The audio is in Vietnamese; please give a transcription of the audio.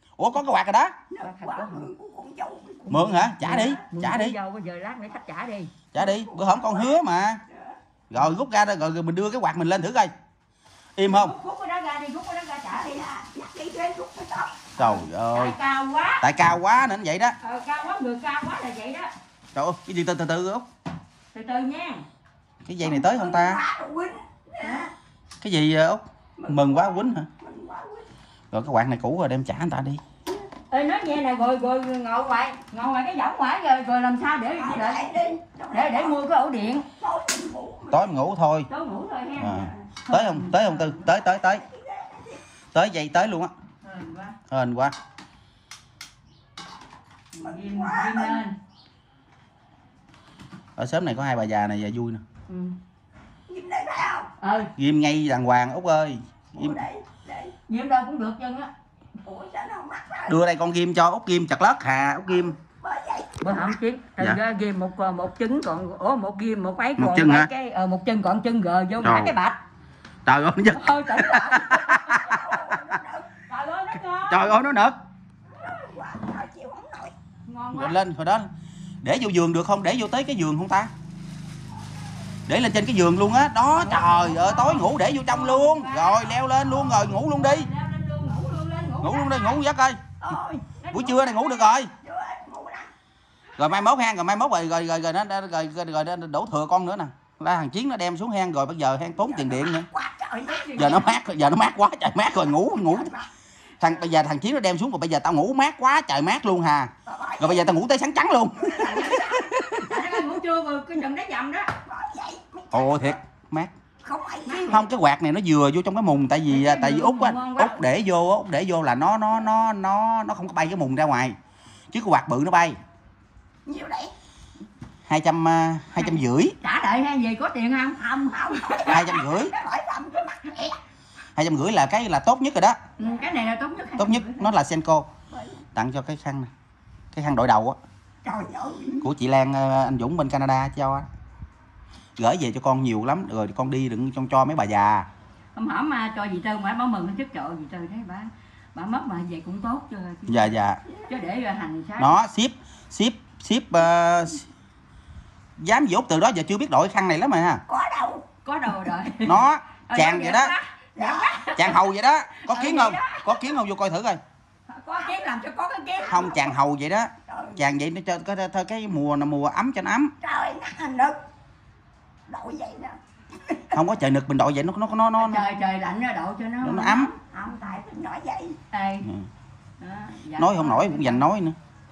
ủa có cái quạt rồi đó. Mượn hả? Trả đi trả đi. trả đi. Trả đi bữa hổm con hứa mà. Rồi rút ra đó rồi, rồi mình đưa cái quạt mình lên thử coi. Im không? Rút cái đó ra đi rút cái đó ra trả đi nhắc đi ghế chút cái đó. Trời ơi. Tại cao quá. Tại cao quá nên vậy đó. Ờ, cao quá người cao quá là vậy đó trời ơi cái gì từ từ từ út từ từ nha. Cái dây này tới không ta? Cái gì út mừng quá quýnh hả? Rồi cái quạt này cũ rồi đem trả người ta đi. Ê nói nghe nè rồi rồi ngồi ngoài ngồi ngoài cái võng ngoài rồi rồi làm sao để để để để mua cái ổ điện. Tối mình ngủ thôi. Tối ngủ thôi ha. À. tới không? Tới không tư? Tới tới tới. Tới dây tới luôn á. Hên quá. Hên quá. Ghim ghim lên ở xóm này có hai bà già này và vui nè. Ừ. Nhìn đây phải không? Ờ ghim ngay đàng hoàng út ơi. Ghim. đây đây ghim đâu cũng được chân á. Ủa sao nó không mắc đưa đây con ghim cho út ghim chặt lót hà út ghim. Bởi vậy. Bữa hổm chiến thành Dạ. ra ghim một một trứng còn ủa một ghim một ấy Một còn chân mấy hả? cái ờ, một chân còn chân gờ vô ngã Rồi. cái bạch. Trời ơi lại trời ơi nó ngon trời ơi nó nực. Quá thôi chịu không nổi ngon quá lên hồi đó để vô giường được không? Để vô tới cái giường không ta? Để lên trên cái giường luôn á. Đó trời ơi tối ngủ để vô trong luôn. Rồi leo lên luôn rồi ngủ luôn đi. Ngủ luôn đi ngủ giấc ơi. Buổi trưa này ngủ được rồi. Rồi mai mốt hang rồi mai mốt rồi rồi rồi rồi nó rồi rồi rồi, rồi, rồi đổ thừa con nữa nè. Là thằng chiến nó đem xuống hang rồi bây giờ hang tốn tiền điện nữa. Giờ nó mát giờ nó mát quá trời mát rồi ngủ ngủ thằng bây giờ thằng chiến nó đem xuống rồi bây giờ tao ngủ mát quá trời mát luôn hà. Rồi bây giờ tao ngủ tới sáng trắng luôn. Ngủ trưa rồi cái đừng đá dầm đó ồ thiệt mát. Không cái quạt này nó vừa vô trong cái mùng tại vì tại vì út á út để vô út để vô là nó nó nó nó nó không có bay cái mùng ra ngoài. Chứ cái quạt bự nó bay. Nhiều đấy. Hai trăm à, hai trăm rưỡi. Trả lại hay gì có tiền không? Không không. Hai trăm rưỡi hai trăm rưỡi là cái là tốt nhất rồi đó. Ừ, cái này là tốt nhất tốt nhất nó là senko. Tặng cho cái khăn này cái khăn đội đầu á. Của chị Lan ờ, anh Dũng bên Canada cho á. gửi về cho con nhiều lắm rồi con đi đừng cho cho mấy bà già. Hôm hổm mà cho dì tư mà báo mừng trước chợ dì tư thấy bà bà mất mà vậy cũng tốt cho chứ, dạ dạ. Chứ để rồi hành sát. Nó ship ship ship ờ, dám dốt từ đó giờ chưa biết đội khăn này lắm mà ha. Có đâu. Có đồ rồi. Nó Ờ, chàng vậy đó. quá, chàng hầu vậy đó. Có Ừ, kiến không? đó. có kiến không? Vô coi thử coi. Có kiếm làm cho có cái kiếm không chàng hầu vậy đó. Trời chàng vậy nó cho cái, cái, cái mùa là mùa ấm cho nó ấm. Trời nắng nực. Đội vậy nè không có trời nực mình đội vậy nó nó nó nó, nó trời trời lạnh nó độ cho nó nó ấm. không tại mình nói vậy. Ê, Ừ. đó, dạ. nói không nổi cũng dành nói nữa.